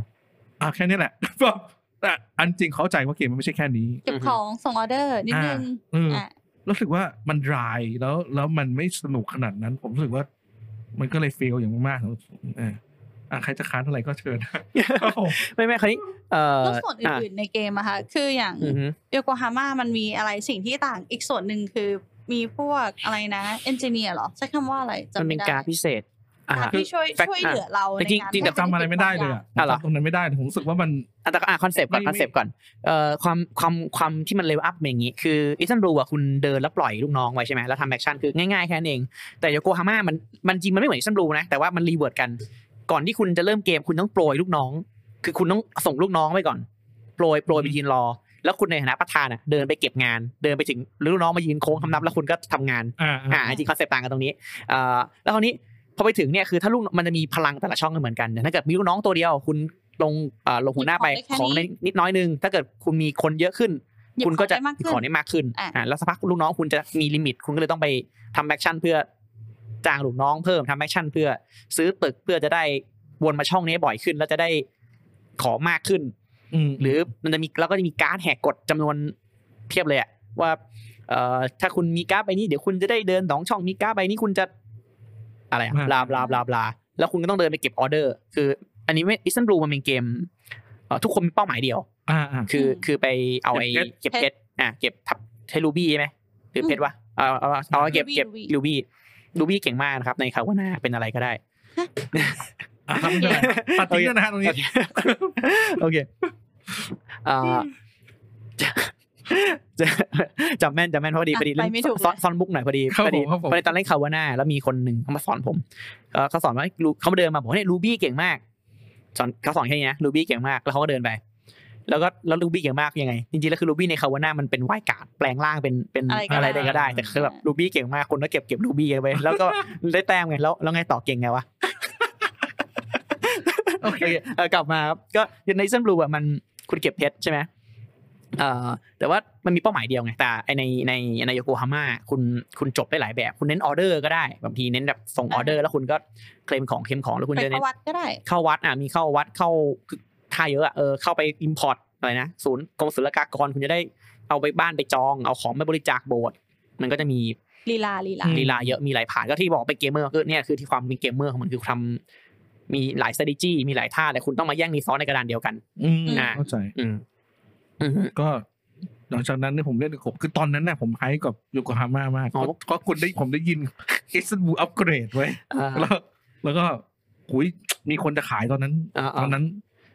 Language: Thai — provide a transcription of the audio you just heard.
อ่าแค่นี้แหละ แต่อันจริงเข้าใจว่าเกมมันไม่ใช่แค่นี้ เก็บของส่งออเดอร์นิดนึง เออ อ่ะ รู้สึกว่ามัน dry แล้วแล้วมันไม่สนุกขนาดนั้น ผมรู้สึกว่า มันก็เลยเฟลอย่างมากๆสำหรับผมเอออ่ะใครจะค้านเท่าไหร่ก็เชิญ ครับผม ไม่ไม่คราวนี้เอ่อ แล้วส่วน อ่ะ อื่นๆในเกมอะค่ะ คืออย่าง อือฮึ โยโกฮาม่ามันมีอะไรสิ่งที่ต่างอีกส่วนหนึ่งคือมีพวกอะไรนะเอนจิเนียร์หรอ ใช้คำว่าอะไรจำ มัน ไม่ เป็น ได้ การดพิเศษอ่า การที่ช่วย fact ช่วยเหลือเรา แต่ ใน จริง การ จริงแต่ จำอะไรไม่ได้เลยอ่ะ อ่ะเหรอ จำตรงนั้นไม่ได้เลยผมรู้สึกว่ามัน อ่ะแต่ก็อ่ะคอนเซปต์ก่อน ไม่ คอนเซปต์ก่อนเอ่อความความความที่มันเลเวลอัพเป็นอย่างนี้ คืออิสตันบูลอะคุณเดินแล้วปล่อยลูกน้องไว้ใช่ไหมแล้วทำแอคชั่นคือง่ายๆแค่นั้นเอง แต่โยโกฮาม่ามันมันจริงมันไม่เหมือนอิสตันบูลนะแต่ว่ามันรีเวิร์ดกัน ก่อนที่คุณจะเริ่มเกมคุณต้องโปรยลูกน้อง คือคุณต้องส่งลูกน้องไปก่อน โปรยโปรยไป อืม ยืนรอ แล้วคุณในฐานะประธานอะเดินไปเก็บงาน เดินไปถึงลูกน้องมายืนโค้งคำนับแล้วคุณก็ทำงาน อ่า อ่าจริงคอนเซปต์ต่างกันตรงนี้เอ่อแล้วคราวนี้พอไปถึงเนี่ยคือถ้าลูกมันจะมีพลังแต่ละช่องกันเหมือนกันนะถ้าเกิดมีลูกน้องตัวเดียวคุณลงเอ่อลงหัวหน้าไปของได้นิดน้อยนึง ถ้าเกิดคุณมีคนเยอะขึ้น หยิบ คุณก็จะ ของได้มากขึ้น ของได้มากขึ้น อ่ะ อ่าแล้วสักพักลูกน้องคุณจะมีลิมิต คุณก็เลยต้องไปทำแอคชั่นเพื่อจ้างลูกน้องเพิ่มทำแอคชั่นเพื่อซื้อตึกเพื่อจะได้วนมาช่องนี้บ่อยขึ้น แล้วจะได้ของมากขึ้น อืม หรือมันจะมีแล้วก็จะมีการ์ดแหกกฎจำนวนเพียบเลยอะว่า เอ่อถ้าคุณมีการ์ดใบนี้เดี๋ยวคุณจะได้เดินสองช่องมีการ์ดใบนี้คุณจะ อะไรอะ อ่า ลาบลาบลาบลาแล้วคุณก็ต้องเดินไปเก็บออเดอร์ คือ อันนี้ไม่อิสันบลูมันเป็นเกมเอ่อทุกคนมีเป้าหมายเดียว อ่าอ่า คือ อืม คือไปเอาไอ้ เก็ เก็ บเพชบร เพชรอ่ะเก็บทับเทลูบี้ใช่ไหมหรืออ ม เพชรวะเอาเอาเอาเอาเก็บ Ruby เก็บ Ruby ลูบี้ลูบี้เก่งมากนะครับในคาวาน่าเป็นอะไรก็ได้ อ่าครับ ไม่เป็นไรตัดทิ้งด้วยนะฮะตรงนี้ โอเคอ่าจะจะจำแม่นจำแม่นพอดี อ่ะ พอดีเล่น ไปไม่ถูกเลย ซ่อนซ่อนบุกหน่อยพอดี ครับ พอดี ผมครับผม พอดีตอนเล่นคาวาน่าแล้วมีคนหนึ่งเขามาสอนผมเอ่อเขาสอนว่าลูเขามาเดินมาบอกว่าเนี่ยลูบี้เก่งมากสอนเขาสอนแค่นี้นะลูบี้เก่งมากแล้วเขาก็เดินไป แล้วก็แล้วลูบี้เก่งมากยังไงจริงๆแล้วคือลูบี้ในคาวาน่ามันเป็นไวการ์ดแปลงร่างเป็นเป็น อะไรก็ อะไร ได้ ได้ก็ได้ แต่คือแบบลูบี้เก่งมากคนก็เก็บเก็บลูบี้กันไปแล้วก็ได้แต้มไงแล้วแล้วไงต่อเก่งไงวะ โอเค โอเคเอ่อกลับมาครับก็ในเส้นบลูอ่ะมันคุณเก็บเพชรใช่ไหมเอ่อแต่ว่ามันมีเป้าหมายเดียวไงแต่ไอ้ในในในโยโกฮาม่าคุณคุณจบได้หลายแบบ คุณเน้นออเดอร์ก็ได้บางทีเน้นแบบส่งออเดอร์ แล้วคุณก็เคลมของเคลมของแล้วคุณ ไปปจะเน้น ระวัติก็ได้ เข้าวัดอ่ะมีเข้าวัดเข้าคือท่าเยอะอ่ะเออเข้าไปอิมพอร์ตอะไรนะศูนย์กรมศุลกากรคุณจะได้เอาไปบ้านไปจอง เอาของไปบริจาคโบสถ์มันก็จะมี ลีลาลีลา อืม ลีลาเยอะมีหลายผ่านก็ที่บอกไปนเกมเมอร์คือเนี่ยคือที่ความเป็นเกมเมอร์ของมันคือทำมีหลาย strategy มีหลายท่าแต่คุณต้องมาแย่งรีซอสในกระดานเดียวกัน อืม อ่า เข้าใจ อืมอืม ก็หลังจากนั้นเนี่ยผมเล่นกับกบคือตอนนั้นเนี่ยผมไฮป์กับโยโกฮาม่ามาก อ๋อ เพราะเพราะคุณได้ผมได้ยินเอสบูอัปเกรดไว้ย อ่า แล้วแล้วก็หุยมีคนจะขายตอนนั้นตอ่าอ่า อนนั้น